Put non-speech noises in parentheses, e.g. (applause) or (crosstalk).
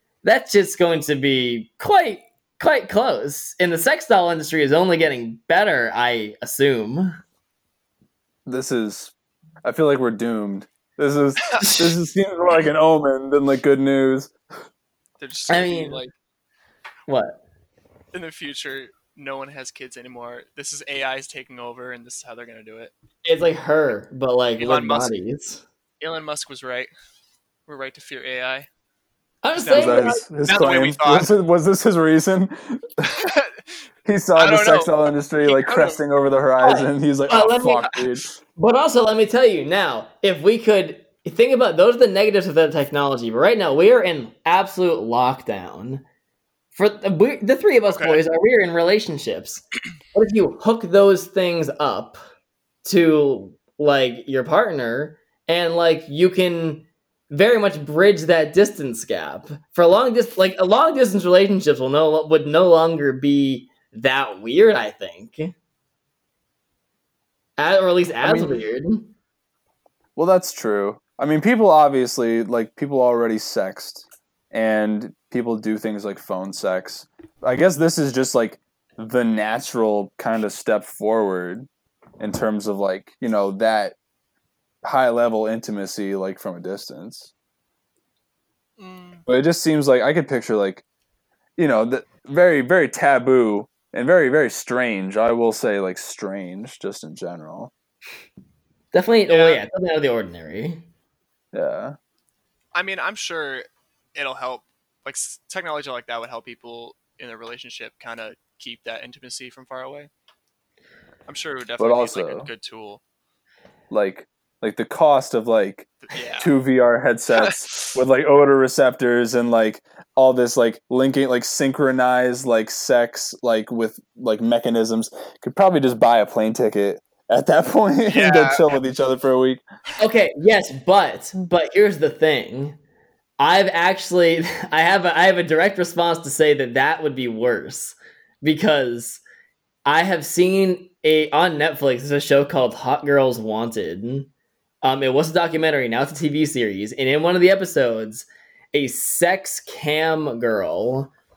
that's just going to be quite quite close. And the sex doll industry is only getting better, I assume. this is I feel like we're doomed. This is this is, seems more like an omen than like good news. they're just. I mean- like What? in the future, no one has kids anymore. This is AI's taking over, and this is how they're gonna do it. It's like her, but like Elon Musk. bodies. Elon Musk was right. We're right to fear AI. I'm just Now Was saying that that- his, his Not the way we claim? Was, it- was this his reason? (laughs) He saw the sex doll industry like cresting over the horizon. He's like, But "Oh let me- fuck, dude." But also, let me tell you now, if we could think about those are the negatives of that technology, but right now we are in absolute lockdown. For the, we, the three of us Okay. boys are we are in relationships. (clears throat) What if you hook those things up to like your partner and like you can very much bridge that distance gap for long dis like a long distance relationships will no would no longer be that weird. I think, As- or at least as mean- weird. Well, that's true. I mean, people obviously like people already sexed, and people do things like phone sex. I guess this is just like the natural kind of step forward in terms of like you know that high level intimacy like from a distance. Mm, But it just seems like I could picture like, you know, the very very taboo and very very strange. I will say like strange just in general. Definitely, Yeah. oh yeah, something out of the ordinary. Yeah. I mean, I'm sure it'll help. Like technology like that would help people in a relationship kind of keep that intimacy from far away. I'm sure it would definitely also, be like also- a good tool. Like like the cost of like Yeah. two VR headsets (laughs) with like odor receptors and like all this like linking like synchronized like sex like with like mechanisms could probably just buy a plane ticket at that (laughs) point and go chill with each other for a week. Okay, yes, but but here's the thing. I've actually (laughs) I have a, I have a direct response to say that that would be worse because I have seen a on Netflix there's a show called Hot Girls Wanted. Um, it was a documentary, now it's a TV series, and in one of the episodes, a sex cam girl,